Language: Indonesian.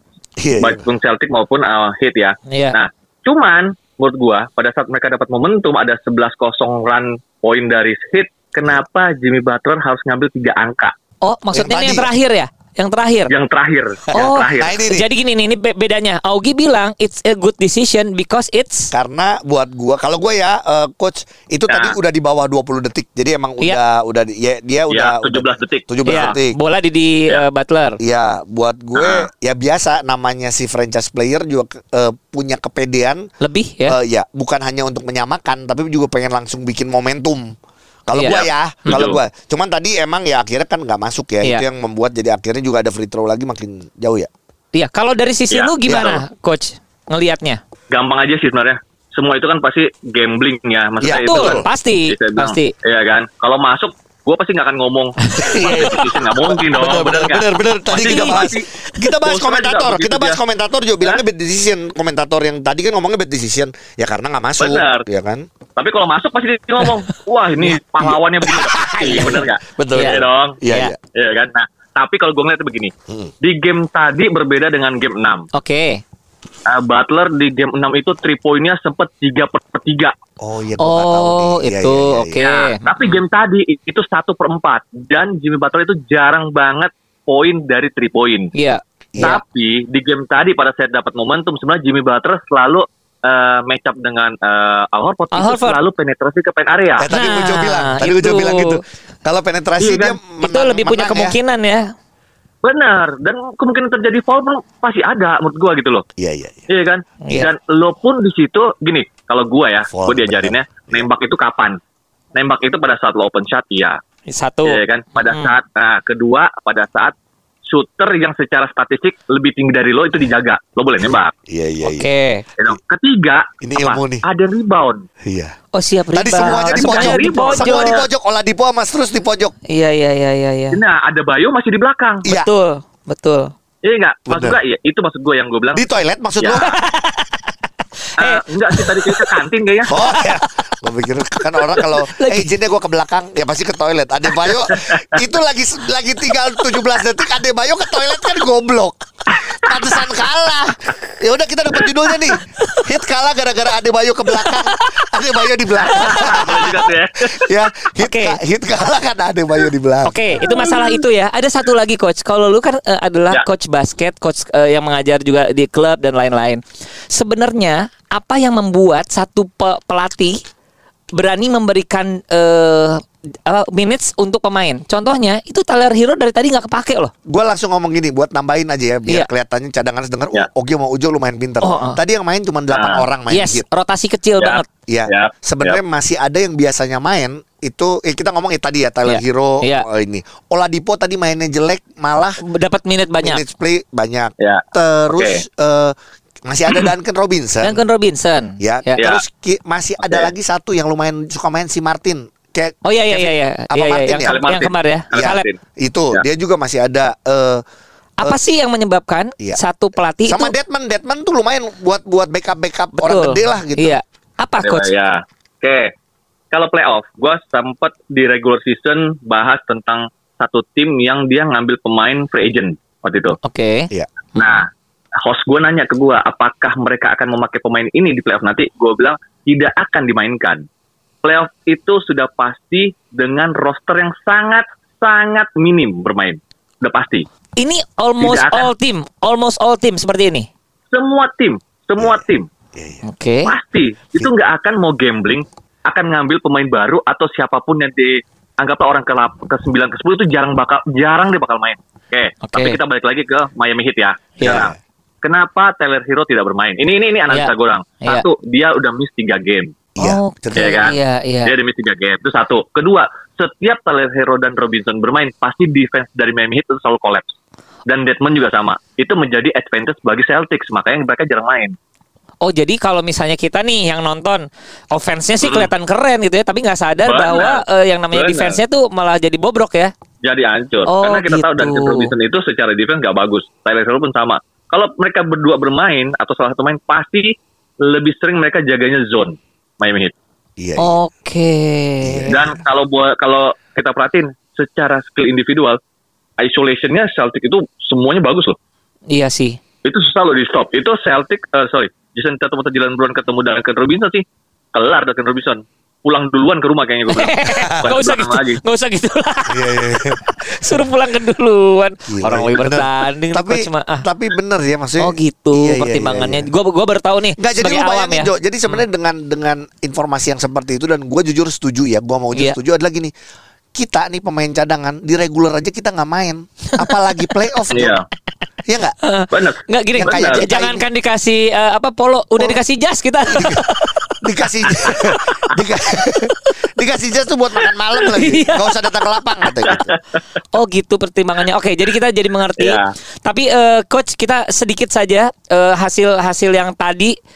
Iya, iya. baik pun Celtic maupun uh, Heat ya. Iya. Nah, cuman menurut gua pada saat mereka dapat momentum ada 11-0 run poin dari Heat, kenapa Jimmy Butler harus ngambil tiga angka? Oh, maksudnya Yang ini yang tadi. terakhir ya? Yang terakhir. yang terakhir yang Oh, terakhir Nah ini nih. Jadi gini nih, ini be- bedanya. Augie bilang it's a good decision because it's Karena buat gua kalau gua ya eh, coach itu Ya. tadi udah di bawah 20 detik. Jadi emang Iya. udah udah di- ya, dia ya udah 17 detik 17 ya, detik. bola di di Ya. Iya. eh, Butler. Iya, buat gue Ah. ya biasa namanya si franchise player juga ke- eh, punya kepedean Lebih ya. Eh, ya bukan hanya untuk menyamakan tapi juga pengen langsung bikin momentum kalau Iya. gua ya Setuju. kalau gua cuman tadi emang ya akhirnya kan nggak masuk ya Iya. itu yang membuat jadi akhirnya juga ada free throw lagi makin jauh ya Iya, kalau dari sisi Iya, lu gimana, coach? Ngelihatnya? gampang aja sih sebenarnya semua itu kan pasti gambling ya maksudnya Ya, itu betul, kan pasti, bisa bilang, pasti. iya kan kalau masuk gue pasti nggak akan ngomong Iya, Pasti nggak mungkin dong Bener, bener, nggak? bener, bener. Tadi Pasti- kita bahas pasti. kita bahas Bosan juga komentator, begitu ya. kita bahas dia. komentator juga bilangnya bad decision. Komentator yang tadi kan ngomongnya bad decision, ya karena nggak masuk, Benar. ya kan? tapi kalau masuk pasti dia ngomong wah ini pahlawannya begini iya bener nggak Betul. iya dong Iya, Hmm. Iya. iya. iya kan nah tapi kalau gue ngeliatnya begini di game tadi berbeda dengan game 6 Oke. Eh, Butler di game 6 itu 3 poinnya sempat 3 per 3 Oh iya, gua nggak tahu Oh, nih. itu Iya, iya, iya, oke. iya. Ya, tapi game tadi itu satu per empat dan Jimmy Butler itu jarang banget poin dari three point. Iya. Iya. Tapi di game tadi pada saat dapat momentum sebenarnya Jimmy Butler selalu eh, match up dengan eh, Al Horford Al itu Horford. selalu penetrasi ke pen area. Eh, tadi Nah, Ujo bilang, tadi Ujo itu. bilang gitu. Kalau Iya, penetrasi kan? dia Itu menang- lebih punya menang ya. kemungkinan ya. Benar dan kemungkinan terjadi foul pun pasti ada menurut gua gitu loh. Iya, iya, iya. Iya kan? Iya. Dan lo pun di situ gini, kalau gua ya, Foul, gua diajarinnya nembak itu kapan? Nembak itu pada saat lo open shot, iya. Satu. Iya kan? Pada Hmm. saat nah, kedua pada saat shooter yang secara statistik lebih tinggi dari lo itu dijaga. Lo boleh nembak. Iya, iya, iya. Oke. You know. Ketiga, Ini ilmu nih. ada rebound. iya. Oh, siap rebound. Tadi semuanya di Semuanya pojok, di pojok. semua di pojok, olah di mas terus di pojok. Iya, iya, iya, iya, iya. Nah, ada Bayo masih di belakang. Iya. Betul, betul. Iya enggak? Maksud Bener. gua iya, itu maksud gua yang gua bilang. Di toilet maksud Ya. lu? Eh, enggak sih tadi kita ke kantin kayaknya. Oh ya. Gue pikir kan orang kalau eh izinnya gue ke belakang ya pasti ke toilet. Ade Bayo itu lagi lagi tinggal 17 detik Ade Bayo ke toilet kan goblok. Pantesan kalah. Ya udah kita dapat judulnya nih. Hit kalah gara-gara Ade Bayo ke belakang. Ade Bayo di belakang. Boleh juga tuh ya. ya, hit, Oke. ka- hit kalah karena Ade Bayo di belakang. Oke, itu masalah itu ya. Ada satu lagi coach. Kalau lu kan eh, adalah Ya. coach basket, coach eh, yang mengajar juga di klub dan lain-lain. Sebenarnya apa yang membuat satu pe- pelatih berani memberikan eh, apa, minutes untuk pemain? Contohnya itu Tyler Hero dari tadi nggak kepake loh. Gue langsung ngomong gini buat nambahin aja ya Iya. biar kelihatannya cadangan dengar Iya. oh, Ogi mau Ujo lumayan pinter. Oh, oh. Tadi yang main cuma 8 Ah. orang main yes, hit. rotasi kecil Ya. banget. Iya. Yap, Sebenarnya masih ada yang biasanya main itu eh, kita ngomong eh, tadi ya Iya. Tyler Hero Iya. eh, ini. Oladipo tadi mainnya jelek malah Dapat minute banyak. minutes play banyak. Iya. Terus eh, masih ada Duncan Robinson. Duncan Robinson. Ya. Ya. Iya. Terus ki- masih Oke. ada lagi satu yang lumayan suka main si Martin. Kayak Oh iya iya Kevin- iya iya. Apa Iya, iya, Martin yang, ya? Caleb yang Martin. kemarin ya. Caleb Iya. Caleb. Martin. Itu Iya. dia juga masih ada eh, Apa sih yang menyebabkan Iya. satu pelatih sama itu Deadman. Deadman tuh lumayan buat buat backup backup Betul. orang gede lah gitu. Iya. Apa coach? Ya. Oke. Kalau playoff, gue sempat di regular season bahas tentang satu tim yang dia ngambil pemain free agent waktu itu. Oke. Iya. Nah, host gue nanya ke gue, apakah mereka akan memakai pemain ini di playoff nanti? Gue bilang tidak akan dimainkan. Playoff itu sudah pasti dengan roster yang sangat sangat minim bermain. udah pasti. Ini almost Tidak akan. all team, almost all team seperti ini. Semua tim, semua tim Iya, iya. Oke. pasti itu nggak akan mau gambling, akan ngambil pemain baru atau siapapun yang dianggaplah orang ke lap- ke 9 ke 10 itu jarang bakal jarang dia bakal main. Oke, Oke. tapi kita balik lagi ke Miami Heat ya. Iya. Sekarang, Kenapa Tyler Hero tidak bermain? Ini ini ini analisa Iya. gue orang. Iya. Satu, dia udah miss 3 game. Iya, Oke, betul. Iya kan? Iya, iya. Dia demi tiga game. Itu satu. Kedua, setiap Tyler Hero dan Robinson bermain, pasti defense dari Miami Heat itu selalu collapse. Dan Deadman juga sama. Itu menjadi advantage bagi Celtics. Makanya mereka jarang main. Oh, jadi kalau misalnya kita nih yang nonton offense-nya Hmm. sih kelihatan keren gitu ya, tapi nggak sadar Benar. bahwa eh, yang namanya Benar. defense-nya tuh malah jadi bobrok ya. Jadi hancur. Oh, Karena kita tahu gitu. dan Robinson itu secara defense nggak bagus. Tyler Hero pun sama. Kalau mereka berdua bermain, atau salah satu main, pasti lebih sering mereka jaganya zone Miami Heat. Iya, Oh, iya. Oke. Iya. Dan kalau buat kalau kita perhatiin, secara skill individual, isolation-nya Celtic itu semuanya bagus loh. Iya sih. itu susah loh di stop itu Celtic eh, sorry Jason Tatum atau Jalen Brown ketemu Duncan Robinson sih kelar Duncan Robinson pulang duluan ke rumah kayaknya gue bilang Bukan Gak usah ke gitu, belakang lagi gak usah gitu lah. Iya, iya, iya. Suruh pulang ke duluan. Gila, Orang iya, lagi bener. bertanding tapi kok cuma ah. tapi bener ya maksudnya Oh gitu Iya, iya, iya, pertimbangannya. iya. Gua gua baru tahu nih Nggak jadi sebagai lu awam bayangin ya. Jo. Jadi sebenarnya dengan dengan informasi yang seperti itu dan gue jujur setuju ya. Gue mau Iya. jujur setuju adalah gini. Kita nih pemain cadangan di regular aja kita nggak main, apalagi playoff Jo. Iya. Iya nggak? benar Enggak gini, Yang kayak j- kita ini. jangankan dikasih eh, apa polo, udah dikasih jas kita. Dikasih dika- dikasih jas tuh buat makan malam lagi. Iya. Gak usah datang ke lapang kata gitu. oh gitu pertimbangannya. Oke, jadi kita jadi mengerti. Iya. Tapi eh, coach kita sedikit saja eh, hasil hasil yang tadi